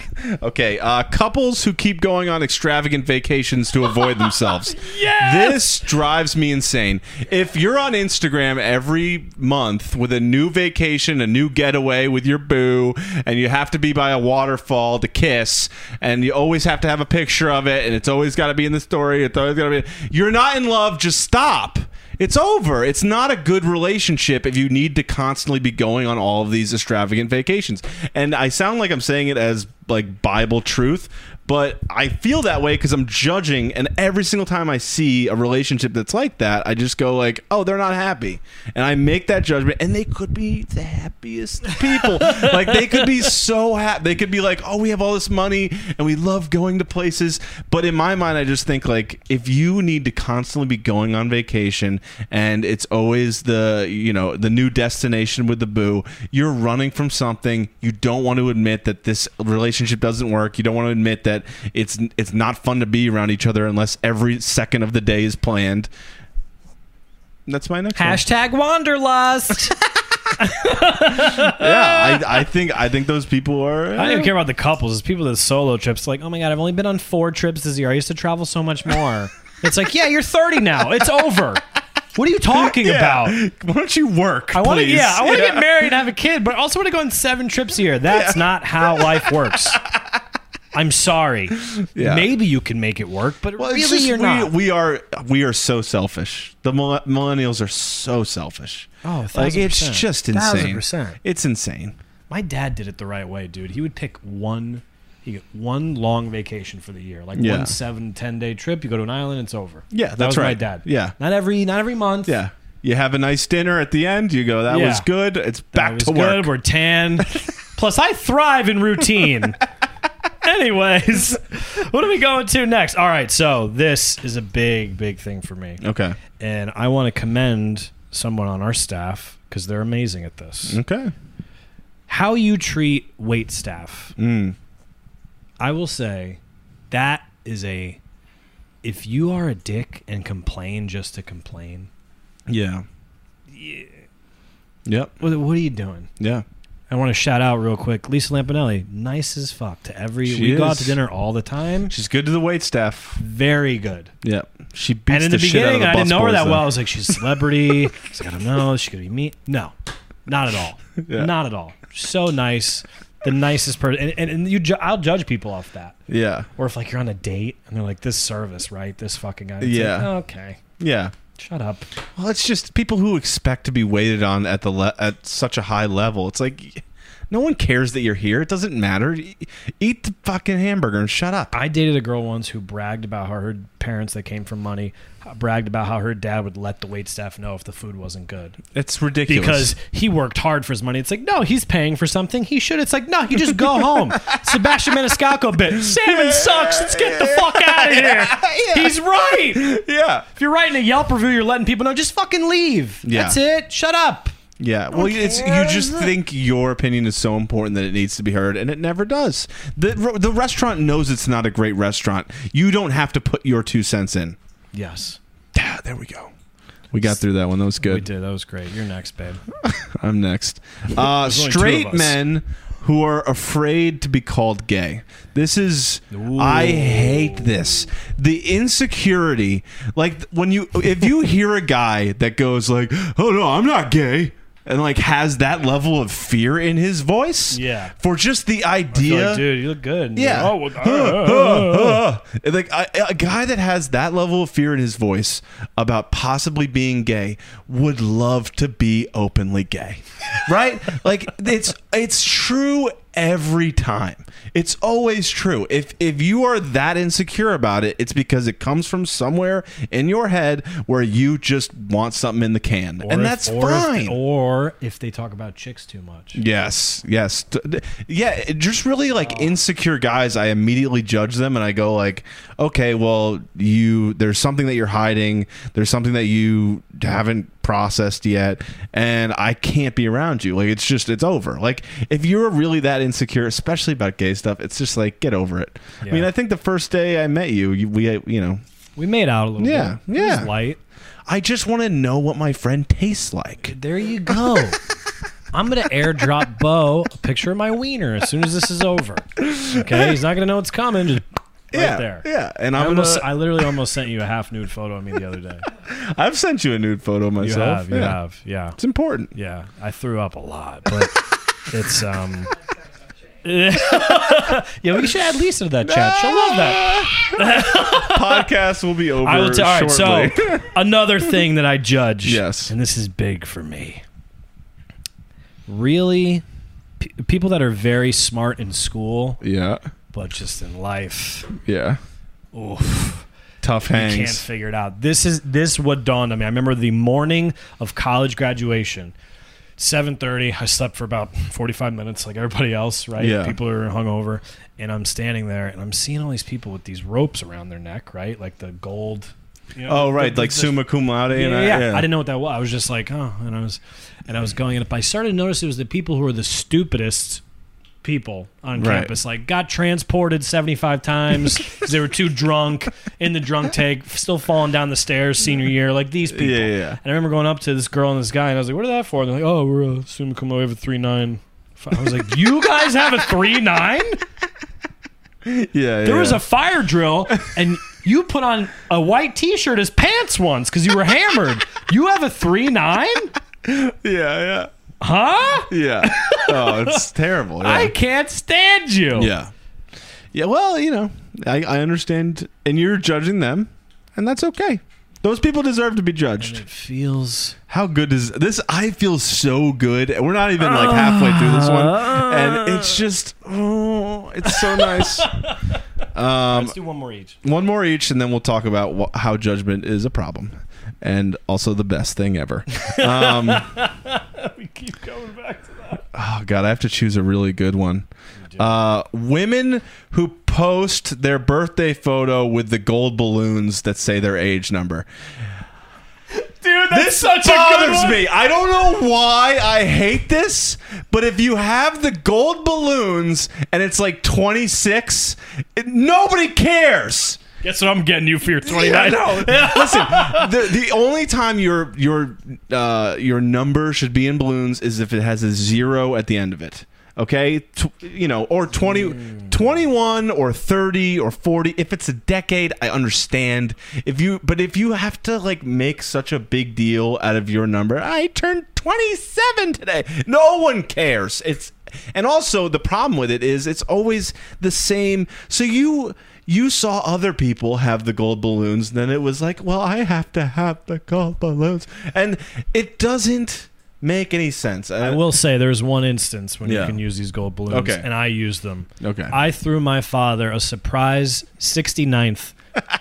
Okay, uh, couples who keep going on extravagant vacations to avoid themselves. Yes! This drives me insane. If you're on Instagram every month with a new vacation, a new getaway with your boo, and you have to be by a waterfall to kiss, and you always have to have a picture of it, and it's always got to be in the story, it's always got to be. You're not in love, just stop. It's over. It's not a good relationship if you need to constantly be going on all of these extravagant vacations. And I sound like I'm saying it as like Bible truth, but I feel that way because I'm judging. And every single time I see a relationship that's like that, I just go like, "Oh, they're not happy," and I make that judgment. And they could be the happiest people. like they could be so happy. They could be like, "Oh, we have all this money and we love going to places." But in my mind, I just think like, if you need to constantly be going on vacation and it's always the you know the new destination with the boo, you're running from something. You don't want to admit that this relationship doesn't work. You don't want to admit that it's it's not fun to be around each other unless every second of the day is planned. That's my next one. Hashtag wanderlust. Yeah, I, I think I think those people are. I don't even care about the couples. It's people that solo trips. Like, oh my god, I've only been on four trips this year. I used to travel so much more. It's like, yeah, you're 30 now. It's over. What are you talking Yeah. about? Why don't you work? I want to, please? yeah, I want to get married and have a kid, but I also want to go on seven trips a year. That's not how life works. I'm sorry. Yeah. Maybe you can make it work, but Well, it's really, just you're we, not. we are we are so selfish. The mil- millennials are so selfish. Oh, a like thousand it's percent. just insane. Thousand percent. It's insane. My dad did it the right way, dude. He would pick one, he get one long vacation for the year, like Yeah. one seven ten day trip. You go to an island, it's over. Yeah, that that's was my right. dad. Yeah. not every, not every month. Yeah. You have a nice dinner at the end. You go, that Yeah. was good. It's That back was to work. good. We're tan. Plus, I thrive in routine. Anyways, what are we going to next? All right, so this is a big, big thing for me. Okay. and I want to commend someone on our staff because they're amazing at this. Okay. How you treat wait staff, Mm. I will say that is a if you are a dick and complain just to complain, Yeah. Yep. what, what are you doing? Yeah. I want to shout out real quick Lisa Lampanelli, nice as fuck to every. She we go out is. to dinner all the time. She's good to the wait staff. Very good. Yeah. She beats And in the, the, shit out of beginning, the I didn't know her busboys, that though. well. I was like, she's a celebrity. She's got to know. She could be me. No, not at all. Yeah. Not at all. So nice. The nicest person. And, and, and you ju- I'll judge people off that. Yeah. Or if like you're on a date and they're like, this service, right? This fucking guy. It's like, Yeah. okay. Yeah. Shut up. Well, it's just people who expect to be waited on at the le- at such a high level. It's like No one cares that you're here. It doesn't matter. E- Eat the fucking hamburger and shut up. I dated a girl once who bragged about how her parents that came from money uh, bragged about how her dad would let the wait staff know if the food wasn't good It's ridiculous. because he worked hard for his money. It's like, no, he's paying for something. He should. It's like, no, you just go home. Sebastian Maniscalco bit. Salmon sucks. Let's get the fuck out of here. He's right. yeah, If you're writing a Yelp review, you're letting people know, just fucking leave. Yeah. That's it. Shut up. yeah. Well, it's you just think your opinion is so important that it needs to be heard, and it never does. the The restaurant knows it's not a great restaurant. You don't have to put your two cents in. Yes. Ah, there we go. We got through that one. That was We good. did. That was great. You're next, babe. I'm next. Uh, There's only two of straight us. men who are afraid to be called gay. This is I hate this. The insecurity, like when you if you hear a guy that goes like, "Oh no, I'm not gay." And like has that level of fear in his voice, Yeah. For just the You're idea, like, dude, you look good. And yeah. you're like, Huh, oh, well, uh, uh, uh, uh." huh, huh. And, Like I- a, guy that has that level of fear in his voice about possibly being gay would love to be openly gay. Right? like it's it's true every time. It's always true. If if you are that insecure about it, it's because it comes from somewhere in your head where you just want something in the can. Or if- and that's uh, or if- fine. or if they talk about chicks too much. Yes, yes, T- d- yeah. it- Just really like Oh. insecure guys, I immediately judge them, and I go like, okay, well, you there's something that you're hiding, there's something that you haven't processed yet, and I can't be around you. Like it's just it's over. Like if you're really that insecure, especially about gay stuff, it's just like get over it. I mean, Yeah. I think the first day I met you, you we you know, We made out a little Yeah, bit. It was yeah. light. I just want to know what my friend tastes like. There you go. I'm gonna airdrop Bo a picture of my wiener as soon as this is over. Okay, he's not gonna know it's coming. Just right yeah, there. yeah. And I, I'm almost, gonna, I literally almost sent you a half nude photo of me the other day. I've sent you a nude photo You myself. have, you yeah. have, yeah, It's important. yeah. I threw up a lot, but it's um. yeah, we should add Lisa to that chat. She'll love that. podcast will be over. I will tell. All right, so shortly. another thing that I judge. Yes. and this is big for me. Really, p- people that are very smart in school, yeah, but just in life, yeah. oof, Tough can't hangs. figure it out. This is this what dawned on me. I remember the morning of college graduation. 7:30 I slept for about 45 minutes like everybody else right Yeah. people are hungover and I'm standing there and I'm seeing all these people with these ropes around their neck right like the gold you know, Oh right, the- like the- summa cum laude. and yeah, I, yeah. I didn't know what that was. I was just like, oh, and I was, and I was going. And if I started to notice, it was the people who were the stupidest people on Right. campus. Like, got transported seventy-five times because they were too drunk in the drunk tank, still falling down the stairs senior year. Like these people. Yeah, yeah, yeah. And I remember going up to this girl and this guy, and I was like, "What are that for?" And they're like, "Oh, we're uh, soon to come away with a three nine. I was like, "You guys have a three nine? yeah, yeah. There was a fire drill, and you put on a white T-shirt as pants once because you were hammered. You have a three nine, yeah, huh? yeah, yeah. Oh, it's terrible. Yeah. I can't stand you. yeah, yeah. Well, you know, I, I understand, and you're judging them, and that's okay. Those people deserve to be judged. It feels How good is this? I feel so good. We're not even like halfway through this one, and Uh. it's just oh, it's so nice. Um, Let's do one more each. One more each, and then we'll talk about wh- how judgment is a problem, and also the best thing ever. We keep going back to that. oh God, I have to choose a really good one. Uh, women who post their birthday photo with the gold balloons that say their age number. Dude, that's This such a good bothers one. me. I don't know why I hate this, but if you have the gold balloons and it's like 26, it, nobody cares. Guess what I'm getting you for your twenty Yeah, I nine. know. Listen, the, the only time your your uh, your number should be in balloons is if it has a zero at the end of it. Okay, Tw- you know, or 20, 21 or thirty or forty. If it's a decade, I understand. If you, but if you have to like make such a big deal out of your number, I turned twenty seven today. No one cares. It's and also the problem with it is it's always the same. So you you saw other people have the gold balloons, then it was like, well, I have to have the gold balloons, and it doesn't make any sense. Uh, I will say there's one instance when you Yeah. can use these gold balloons, Okay. and I used them. Okay. I threw my father a surprise 69th